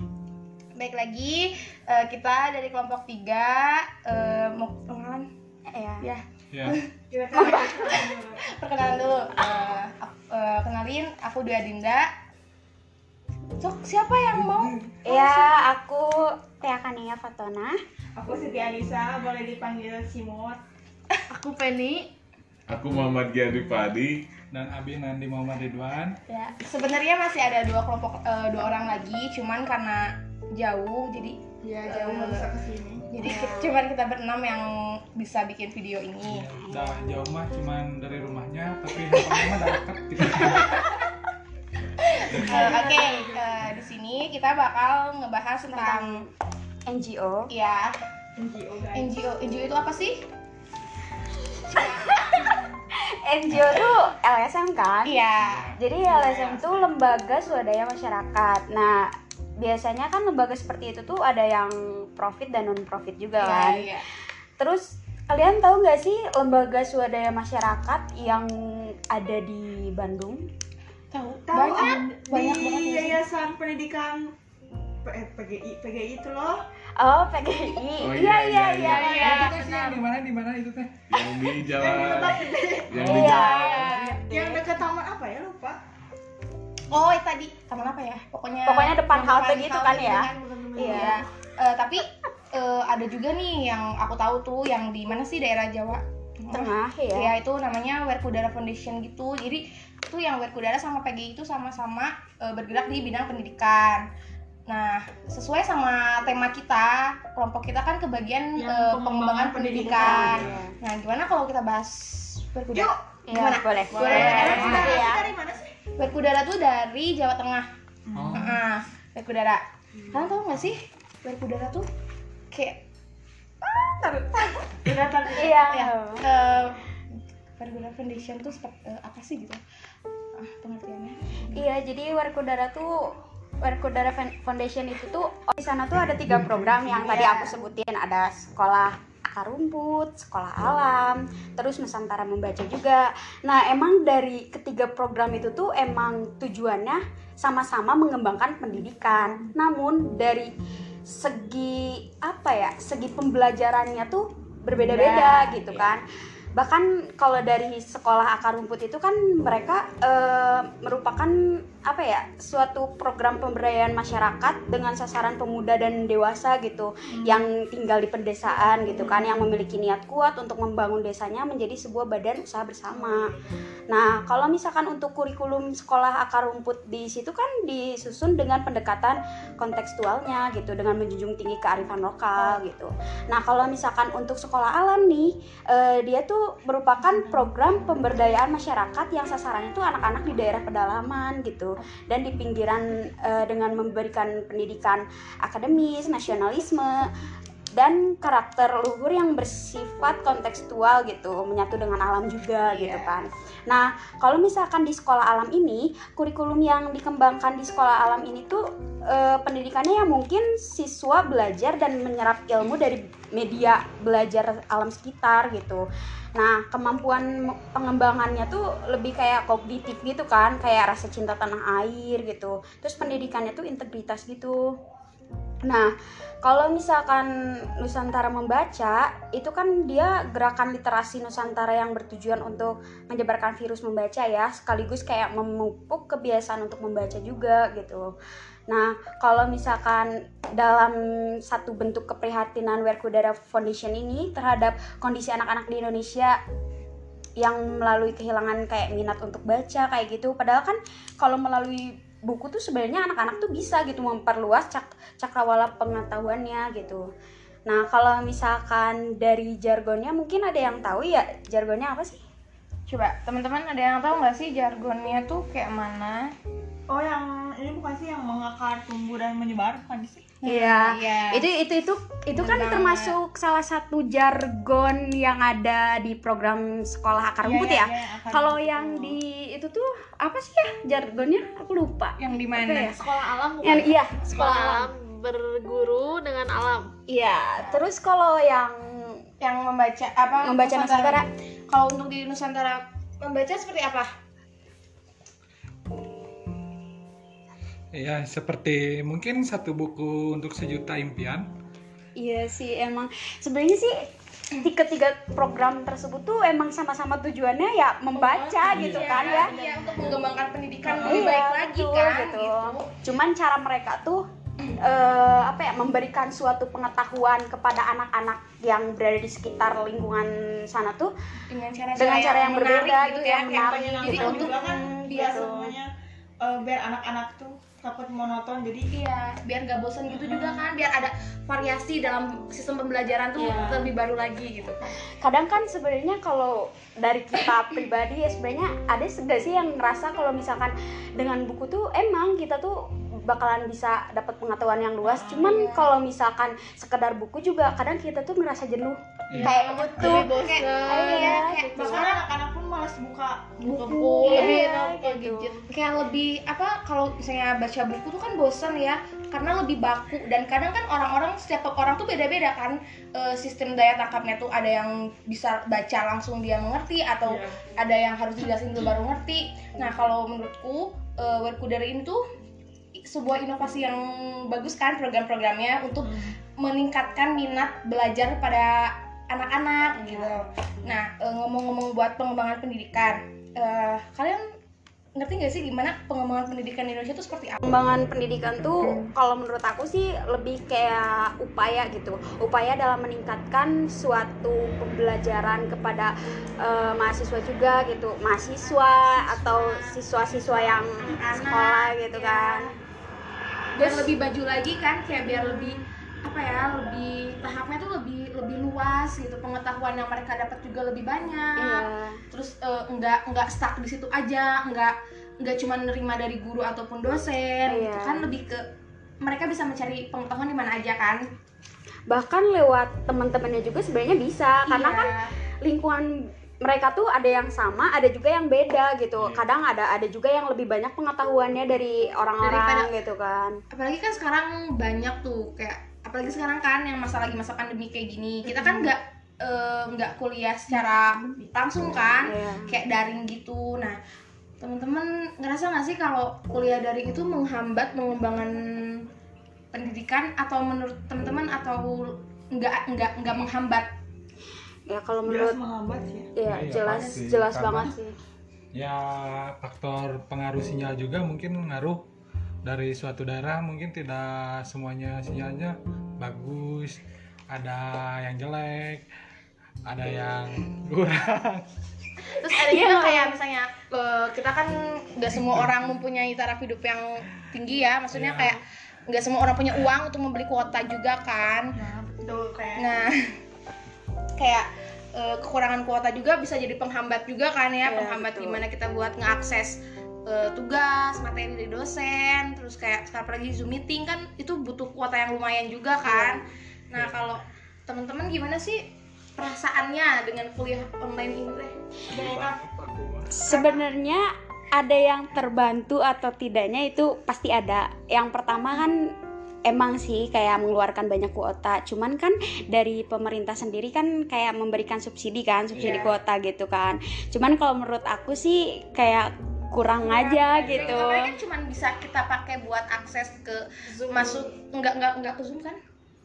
lagi eh, kita dari kelompok tiga eh, mau perkenalan ya ya Ya. perkenalan dulu Eh, aku- eh, kenalin aku Dua Dinda Sok, siapa yang mau? ya aku Tia Kania Fatona Aku Siti Anissa, boleh dipanggil Simot. Aku Penny. Aku Muhammad Giadi Padi. dan Abi Nandi Muhammad Ridwan Ya, sebenarnya masih ada dua kelompok eh, dua orang lagi, cuman karena jauh jadi Ya, jauh nggak bisa ke sini. jadi ki- cuman kita berenam yang bisa bikin video ini. udah jauh mah cuman dari rumahnya tapi handphone mah udah deket gitu Eh, Oke, eh, di sini kita bakal ngebahas tentang NGO ya NGO guys. NGO. NGO itu apa sih? NGO tuh LSM kan Iya. jadi LSM tuh lembaga swadaya masyarakat nah biasanya kan lembaga seperti itu tuh ada yang profit dan non profit juga kan Iya. terus kalian tahu nggak sih lembaga swadaya masyarakat yang ada di Bandung Tahu? Tahu Banyak, banyak di banget. ya. Yayasan Pendidikan P- eh, PGI PGI itu loh. oh PGI Oh, iya iya iya, iya iya. sih yang di mana di mana itu teh Yang di Yang jalan. Yang di Iya. jalan. Yang dekat taman apa ya lupa. Oh, tadi taman apa ya? Pokoknya Pokoknya depan halte depan gitu halte kan ya? Iya. Eh, tapi eh, ada juga nih yang aku tahu tuh yang di mana sih daerah Jawa tengah ya Ya itu namanya Werkudara Foundation gitu. Jadi itu yang Werkudara sama PGI itu sama-sama eh, bergerak di bidang pendidikan. Nah, sesuai sama tema kita, kelompok kita kan kebagian eh, pengembangan pengembangan pendidikan. Iya. Nah, gimana kalau kita bahas Werkudara? Yuk. Iya, Gimana? boleh Boleh. Emang Boleh. saudara ya. dari mana sih? Werkudara tuh dari Jawa Tengah. oh Heeh, Werkudara. Kalian tahu nggak sih Werkudara tuh kayak ah, taruh. Iya ya eh, Werkudara Foundation tuh seperti eh, apa sih gitu? Ah, pengertiannya. Iya, jadi Werkudara tuh Werkudara Fan- Foundation itu tuh oh, di sana tuh ada tiga program yang tadi Iya. aku sebutin ada sekolah akar rumput, sekolah alam, terus Nusantara membaca juga. Nah, emang dari ketiga program itu tuh emang tujuannya sama-sama mengembangkan pendidikan. Namun dari segi apa ya, segi pembelajarannya tuh berbeda-beda Iya, gitu iya. Kan bahkan kalau dari sekolah akar rumput itu kan mereka eh, merupakan apa ya suatu program pemberdayaan masyarakat dengan sasaran pemuda dan dewasa gitu yang tinggal di pedesaan gitu kan yang memiliki niat kuat untuk membangun desanya menjadi sebuah badan usaha bersama. Nah kalau misalkan untuk kurikulum sekolah akar rumput di situ kan disusun dengan pendekatan kontekstualnya gitu dengan menjunjung tinggi kearifan lokal gitu. Nah kalau misalkan untuk sekolah alam nih eh, dia tuh merupakan program pemberdayaan masyarakat yang sasarannya tuh anak-anak di daerah pedalaman gitu. Dan di pinggiran eh, dengan memberikan pendidikan akademis, nasionalisme dan karakter luhur yang bersifat kontekstual gitu menyatu dengan alam juga gitu kan. Nah kalau misalkan di sekolah alam ini kurikulum yang dikembangkan di sekolah alam ini tuh eh, pendidikannya yang mungkin siswa belajar dan menyerap ilmu dari media belajar alam sekitar gitu. Nah, kemampuan pengembangannya tuh lebih kayak kognitif gitu kan, kayak rasa cinta tanah air gitu. Terus pendidikannya tuh integritas gitu. Nah, kalau misalkan Nusantara membaca, itu kan dia gerakan literasi Nusantara yang bertujuan untuk menyebarkan virus membaca ya, sekaligus kayak memupuk kebiasaan untuk membaca juga gitu. Nah, kalau misalkan dalam satu bentuk keprihatinan Werkudara Foundation ini terhadap kondisi anak-anak di Indonesia yang melalui kehilangan kayak minat untuk baca kayak gitu, padahal kan kalau melalui buku tuh sebenarnya anak-anak tuh bisa gitu memperluas cak cakrawala pengetahuannya gitu. Nah, kalau misalkan dari jargonnya mungkin ada yang tahu ya jargonnya apa sih? Coba teman-teman ada yang tahu nggak sih jargonnya tuh kayak mana? Oh yang ini bukan sih yang mengakar, tumbuh dan menyebar bukan sih? Iya. Iya. Itu itu itu itu kan Benar. termasuk salah satu jargon yang ada di program sekolah akar rumput Iya, ya. iya, akar Kalau yang di itu tuh apa sih ya jargonnya? Aku lupa. yang di mana? ya? Sekolah alam bukan? Yang iya, sekolah alam berguru dengan alam. Iya. Terus kalau yang Yang membaca apa? membaca Nusantara Kalau untuk di Nusantara membaca seperti apa? Ya, seperti mungkin satu buku untuk sejuta impian. Iya sih emang sebenarnya sih di ketiga program tersebut tuh emang sama-sama tujuannya ya membaca gitu Iya, kan ya. iya, untuk mengembangkan pendidikan Iya, lebih baik lagi betul, kan gitu. gitu. Cuman cara mereka tuh eh, apa ya memberikan suatu pengetahuan kepada anak-anak yang berada di sekitar lingkungan sana tuh dengan cara Dengan cara yang menarik berbeda gitu gitu, ya yang menarik pengen- gitu. untuk kan biar gitu. semuanya eh, biar anak-anak tuh takut monoton jadi iya biar gak bosan gitu juga kan biar ada variasi dalam sistem pembelajaran tuh Iya. lebih baru lagi gitu kadang kan sebenarnya kalau dari kita pribadi ya sebenarnya ada nggak sih yang ngerasa kalau misalkan dengan buku tuh emang kita tuh bakalan bisa dapat pengetahuan yang luas. Cuman kalau misalkan sekedar buku juga kadang kita tuh ngerasa jenuh. Kayak gitu. iya kayak gitu. bahkan anak-anak pun malas buka buka Buku, buku lebih iya, enak buka gitu. gadget. kayak lebih apa kalau misalnya baca buku tuh kan bosan ya karena lebih baku. Dan kadang kan orang-orang setiap orang tuh beda-beda kan. Eh, sistem daya tangkapnya tuh ada yang bisa baca langsung dia mengerti atau ada yang harus dijelasin dulu baru ngerti. Nah kalau menurutku uh, Werkudari ini tuh sebuah inovasi yang bagus kan program-programnya untuk meningkatkan minat belajar pada anak-anak gitu. Nah eh, ngomong-ngomong buat pengembangan pendidikan, eh, kalian ngerti nggak sih gimana pengembangan pendidikan di Indonesia itu seperti apa? pengembangan pendidikan tuh kalau menurut aku sih lebih kayak upaya gitu upaya dalam meningkatkan suatu pembelajaran kepada eh, mahasiswa juga gitu mahasiswa atau siswa-siswa yang sekolah gitu ya. Kan Biar lebih baju lagi kan, kayak biar lebih apa ya, lebih tahapnya tuh lebih lebih luas gitu, pengetahuan yang mereka dapat juga lebih banyak. iya terus eh, nggak nggak stuck di situ aja nggak nggak cuma nerima dari guru ataupun dosen Iya. gitu kan lebih ke mereka bisa mencari pengetahuan di mana aja kan bahkan lewat teman-temannya juga sebenarnya bisa karena Iya. kan lingkungan mereka tuh ada yang sama, ada juga yang beda gitu. Iya. Kadang ada ada juga yang lebih banyak pengetahuannya dari orang-orang gitu kan. apalagi kan sekarang banyak tuh kayak apalagi sekarang kan yang masa lagi masa pandemi kayak gini kita kan nggak eh, nggak kuliah secara langsung kan Iya. kayak daring gitu nah teman-teman ngerasa nggak sih kalau kuliah daring itu menghambat pengembangan pendidikan atau menurut teman-teman atau nggak nggak nggak menghambat Ya kalau jelas menurut menghambat sih ya. ya Iya, jelas pasti. jelas Karena- banget sih. Ya, faktor pengaruh sinyal juga mungkin ngaruh dari suatu daerah mungkin tidak semuanya sinyalnya bagus. Ada yang jelek, ada yang kurang. terus ada juga kayak misalnya eh, kita kan nggak semua orang mempunyai taraf hidup yang tinggi ya maksudnya Iya. kayak nggak semua orang punya uang untuk membeli kuota juga kan nah betul kayak nah kayak eh, kekurangan kuota juga bisa jadi penghambat juga kan ya Iya, penghambat betul. gimana kita buat ngeakses eh, tugas materi dari dosen terus kayak sekarang apalagi zoom meeting kan itu butuh kuota yang lumayan juga kan. Nah kalau teman-teman gimana sih perasaannya dengan kuliah online ini teh? Sebenarnya ada yang terbantu atau tidaknya itu pasti ada. Yang pertama kan emang sih kayak mengeluarkan banyak kuota. Cuman kan dari pemerintah sendiri kan kayak memberikan subsidi kan, subsidi Iya. kuota gitu kan. Cuman kalau menurut aku sih kayak kurang aja gitu. Apalagi kan cuma bisa kita pakai buat akses ke masuk enggak enggak enggak ke zoom kan